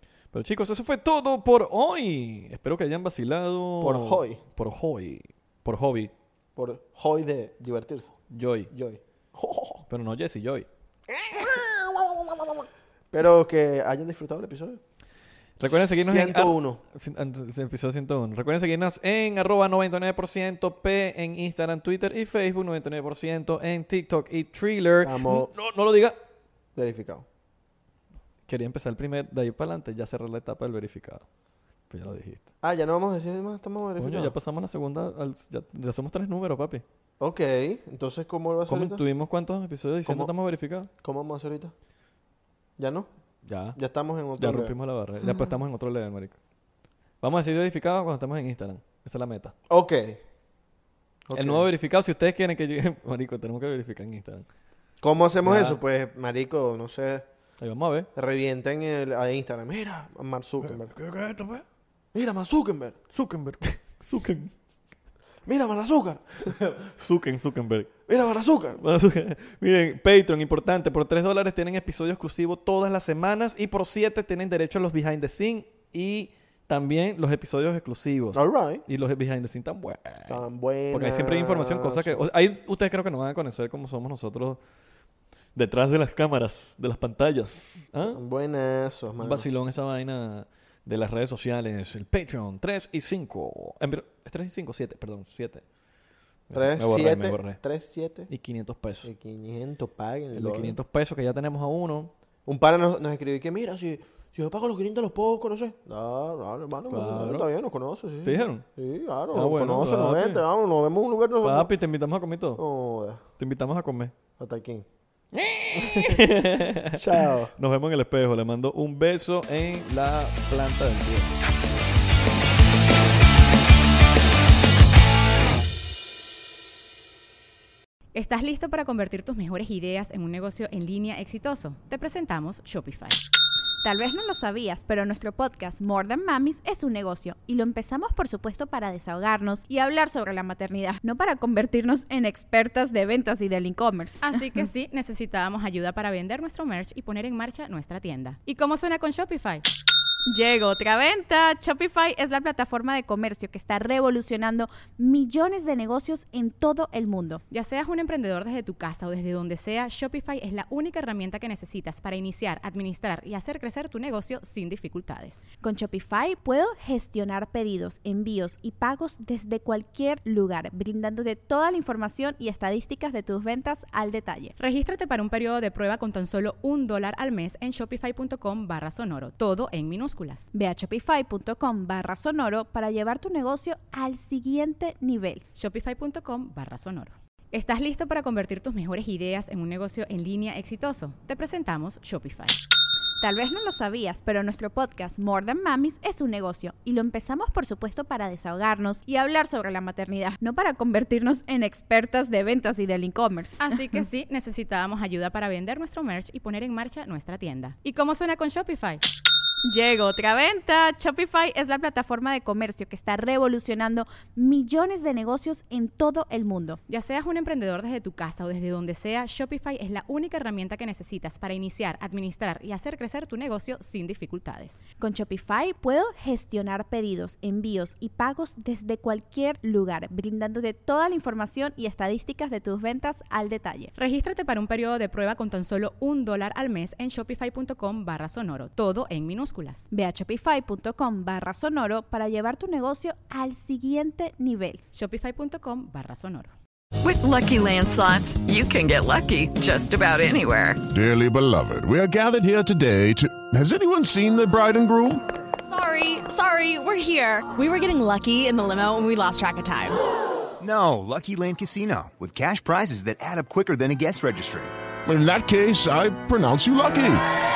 Pero chicos, eso fue todo por hoy. Espero que hayan vacilado. Por hoy. Por hoy. Por hobby. Por hoy de divertirse. Joy. Joy. Pero no Jesse, Joy. Pero que hayan disfrutado el episodio. Recuerden seguirnos en... 101. Cien- an- c- Episodio 101. Recuerden seguirnos en arroba 99% P en Instagram, Twitter y Facebook, 99% en TikTok y Thriller. Vamos. No, no lo diga. Verificado. Quería empezar el primer, de ahí para adelante, ya cerrar la etapa del verificado. Pues ya lo dijiste. Ah, ya no vamos a decir más, estamos Coño, ya verificados. pasamos la segunda, al- ya, ya somos tres números, papi. ok, entonces, ¿cómo va a ser ¿Cómo ahorita? tuvimos cuántos episodios diciendo ¿Cómo? estamos verificados? ¿Cómo vamos a hacer ahorita? ¿Ya no? Ya, Ya estamos en otro ya nivel. rompimos la barrera. Ya pues estamos en otro level, marico. Vamos a decir verificado cuando estamos en Instagram. Esa es la meta. Ok. Ok. El nuevo verificado, si ustedes quieren que llegue, marico, tenemos que verificar en Instagram. ¿Cómo hacemos Ya. eso? Pues, marico, no sé, Ahí vamos a ver. revienten el, a Instagram. Mira, a Mark Zuckerberg. ¿Qué, qué, esto, pues? Mira, Mark Zuckerberg. Zuckerberg. Zucken. Mira, Mark Zuckerberg. Zucken, Zuckerberg. Mira, Mark Zuckerberg. Bueno, su- Miren, Patreon, importante. Por 3 dólares tienen episodio exclusivo todas las semanas. Y por 7 tienen derecho a los behind the scene y también los episodios exclusivos. All right. Y los behind the scene tan buenos. Tan bueno. Porque ahí siempre hay información, cosas que. o- ahí ustedes creo que nos van a conocer como somos nosotros detrás de las cámaras, de las pantallas. ¿Ah? Tan buenazos, Un mano. vacilón esa vaina de las redes sociales. El Patreon, 3 y 5. 3 y 5, 7, perdón, 7. 3, me borré, me 7, borré. 3, 7 Y 500 pesos. y 500, paguen. Los 500 pesos que ya tenemos a uno. Un pana nos, nos escribió y que mira, si, si yo pago los 500 los puedo conocer. No, no, hermano, Claro. está bien, nos conoce, sí. ¿Te dijeron? Sí, claro, Ah, nos bueno, conoce, nos papi. vente, vamos, nos vemos en un lugar. Nos... Papi, te invitamos a comer todo. No, da, Te invitamos a comer. hasta aquí. Chao. Nos vemos en el espejo. Le mando un beso en la planta del pie. ¿Estás listo para convertir tus mejores ideas en un negocio en línea exitoso? Te presentamos Shopify. Tal vez no lo sabías, pero nuestro podcast More Than Mamis es un negocio y lo empezamos por supuesto para desahogarnos y hablar sobre la maternidad, no para convertirnos en expertas de ventas y del e-commerce. Ah, Así que sí, necesitábamos ayuda para vender nuestro merch y poner en marcha nuestra tienda. ¿Y cómo suena con Shopify? Llegó otra venta. Shopify es la plataforma de comercio que está revolucionando millones de negocios en todo el mundo. Ya seas un emprendedor desde tu casa o desde donde sea, Shopify es la única herramienta que necesitas para iniciar, administrar y hacer crecer tu negocio sin dificultades. Con Shopify puedo gestionar pedidos, envíos y pagos desde cualquier lugar, brindándote toda la información y estadísticas de tus ventas al detalle. Regístrate para un periodo de prueba con tan solo un dólar al mes en shopify.com barra sonoro, todo en minúsculas. Ve a shopify.com barra sonoro para llevar tu negocio al siguiente nivel. shopify.com barra sonoro. ¿Estás listo para convertir tus mejores ideas en un negocio en línea exitoso? Te presentamos Shopify. Tal vez no lo sabías, pero nuestro podcast More Than Mamis es un negocio y lo empezamos por supuesto para desahogarnos y hablar sobre la maternidad, no para convertirnos en expertas de ventas y del e-commerce. Ah, Así que sí, necesitábamos ayuda para vender nuestro merch y poner en marcha nuestra tienda. ¿Y cómo suena con Shopify? Llegó otra venta. Shopify es la plataforma de comercio que está revolucionando millones de negocios en todo el mundo. Ya seas un emprendedor desde tu casa o desde donde sea, Shopify es la única herramienta que necesitas para iniciar, administrar y hacer crecer tu negocio sin dificultades. Con Shopify puedo gestionar pedidos, envíos y pagos desde cualquier lugar, brindándote toda la información y estadísticas de tus ventas al detalle. Regístrate para un periodo de prueba con tan solo un dólar al mes en shopify.com barra sonoro, todo en minúsculas. Ve a shopify.com barra sonoro para llevar tu negocio al siguiente nivel. Shopify.com barra sonoro. With Lucky Land slots, you can get lucky just about anywhere. Dearly beloved, we are gathered here today to. Has anyone seen the bride and groom? Sorry, sorry, we're here. We were getting lucky in the limo and we lost track of time. No, Lucky Land Casino, with cash prizes that add up quicker than a guest registry. In that case, I pronounce you lucky.